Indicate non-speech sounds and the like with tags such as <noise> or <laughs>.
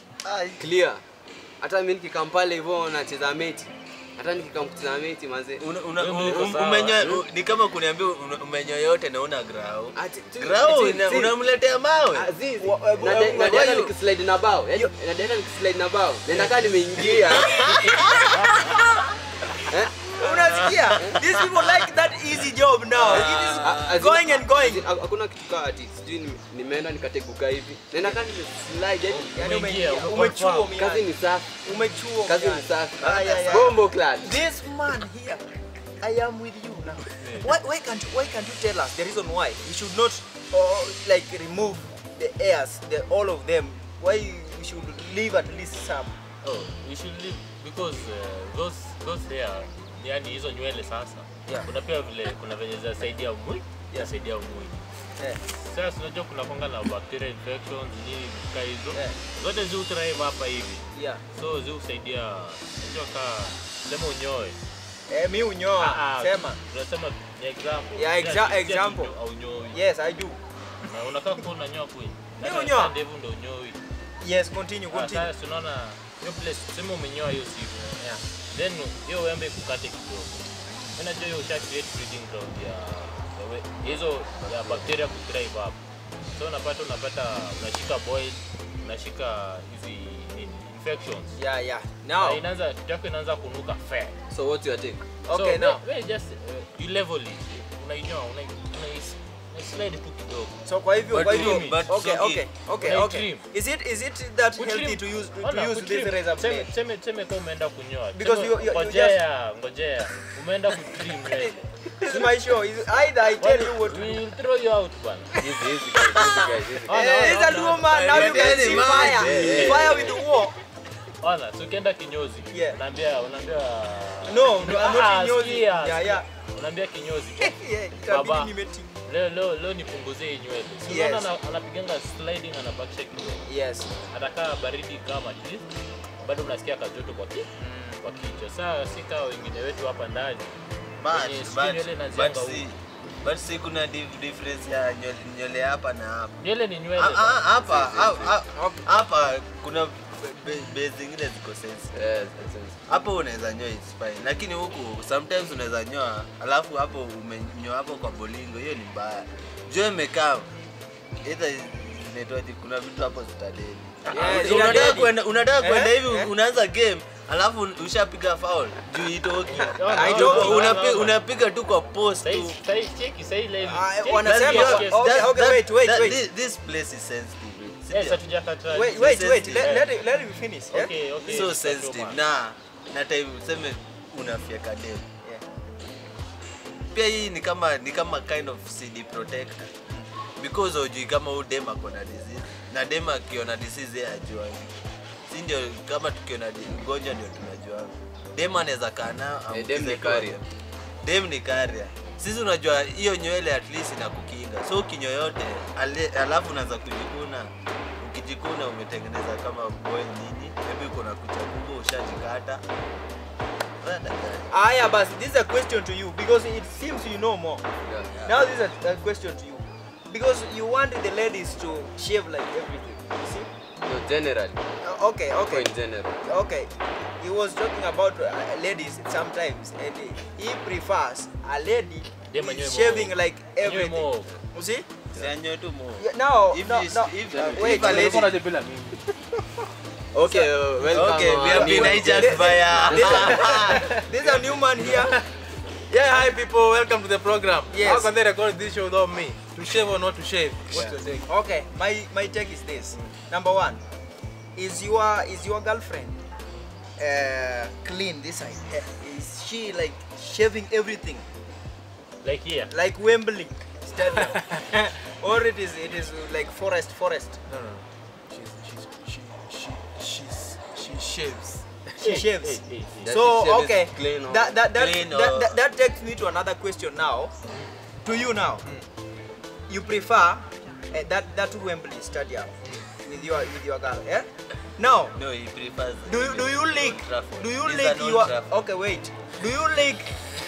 <laughs> clear. Hata mi nikikampale hivyo nacheza meti. Hata nikikamkutana meti manze. una, una, Wewe um, uko um, sawa. umenyoa u- ni kama kuniambia umenya yote na una grau grau unamletea mawe Ah, zizi. Wa- wa- Na wa- de- wa- na data why you- nikislide na bao. Yaani, na data nikislide na bao. Nenda kaa nimeingia. These people like that easy job now. It Ah, is uh, going going and going. in, Hakuna kitu kaa ati sijui nime- nimeenda nikateguka hivi. Nenda kani slide yaani Yani Umeingia, umeingia, umechuo confirm. kazi ni safi. Umechuo Kazi ni safi. Ah. Bombo clan This man here, I am with you now. Why, why can't why can't you tell us the reason why we should not uh, like remove the airs the all of them? Why we should leave at least some? Oh, we should leave because uh, those those hair yani hizo nywele sasa Yeah. kuna pia vile kuna venye zinasaidia mwili zinasaidia mwili Yeah. sasa unajua kuna konga na bacteria infections nini ka hizo Yeah. zote zi utrive hapa hivi Yeah. so zi usaidia unajua ka sema unyoe Eh, mi unyoa. Ah, ah, Sema. tunasema ni example Yeah, exa- example. au aunyoi Yes, I do. na unakaa kwa unanyoa kweli Mi Hata unyoa. ndevu ndio unyoi Yes, continue, Ah, continue. sasa unaona hiyo place sema umenyoa hiyo siku Yeah. Then hiyo wembe kukate kidogo Mimi najua hiyo usha create breeding ground ya hizo ya bacteria kuthrive hapo so unapata unapata unashika boil unashika hizi nini infections Yeah, yeah. na Now, inaanza kitako inaanza kunuka fair So what you are doing? okay, so, now. we, we just uh, you level it unainyoa una, una, una slide tu kidogo So kwa hivyo, kwa hivyo, okay, okay, okay, okay. Is it is it that Kutrim. healthy to use to Ola, use kutrim. this razor blade? Cheme cheme kama umeenda kunyoa Because you- you- you ngojea ngojea umeenda kutrim nywele This is my show. Is either I tell you what to we do. will throw you out bwana Easy, easy guys, easy guys, easy guys. Ona, Eh, a duo man. Now you can see fire. Fire with the war. Ona, so ukienda kinyozi Yeah. unaambia unaambia No, no, I'm Ah, not kinyozi. Yeah, yeah. unaambia kinyozi <laughs> Yeah, Baba. itabidi nimeti. Leo leo leo nipunguzie nywele si Yes. unaona anapiganga sliding anabakisha kidogo Yes. atakaa baridi kama hivi. bado unasikia kajoto kwa ki, kwa kichwa Sasa si kama wengine wetu hapa ndani But- but- si- kuna dif- difference ya nywele- nywele hapa na hapa nywele ni nywele Ah, ah, hapa ha- ha- Okay. hapa kuna be- zingine ziko sensitive hapo unaweza nyoa it's fine. Lakini huku sometimes unaweza nyoa alafu hapo umenyoa hapo kwa bolingo hiyo ni mbaya. Jua imekaa either inaitwaje kuna vitu hapo zitadeli. Yeah, unataka kuenda kwenda unataka Eh, kwenda hivi eh. unaanza game alafu ushapiga foul juu itoki. <laughs> Unapiga tu kwa post tu. Wanasema-. Okay, okay, wait, wait, wait. This place is sensitive. Yes, Sindio? Wait, wait, wait. Let, let, it- let me finish. Yeah? Okay, okay. so sensitive na na time useme unafyeka dem Yeah. pia hii ni kama ni kama kind of CD protector because hujui kama huyu dem ako na disease na dem akiona disease yeye ajua si ndio kama tukiona ugonjwa ndio tunajua dem anaweza kaa Eh, dem ni carrier. dem ni carrier sisi unajua hiyo nywele at least inakukinga so kinyoyote alafu unaanza kujikuna ukijikuna umetengeneza kama boy nini hebu uko na kucha kubwa ushajikata? Aya, but this is a question to you because it seems you know more. Yeah. Now this is a, a question to you because you want the ladies to shave like everything. You see? No, generally. Uh, okay, okay, in general. okay. He was talking about uh, ladies sometimes, and he prefers a lady shaving more. like everything. You see? Sianyoe tu mo. Yeah, now, If no, you- no. if- uh, if wait, a lady- <laughs> Okay, uh, welcome. Okay, we uh, have been new- hijacked by a <laughs> There's a new man here. Yeah, hi people, welcome to the program. Yes. How can they record this show without me? To shave or not to shave? What's your take? Okay, my my take is this. Number one, is your is your girlfriend uh, clean this side? Uh, is she like shaving everything Like here. like Wembley Stadium, <laughs> or it is it is like forest forest? No, no, no. She's, she's, she, she, she's, she shaves. <laughs> She shaves. hey, hey, hey. So okay, clean or- that that that, Clean that, or- that, that takes me to another question now. To you now, you prefer uh, that that Wembley Stadium with your with your girl, yeah? Now, No, he prefers. do you do you lick do you lick your okay wait do you lick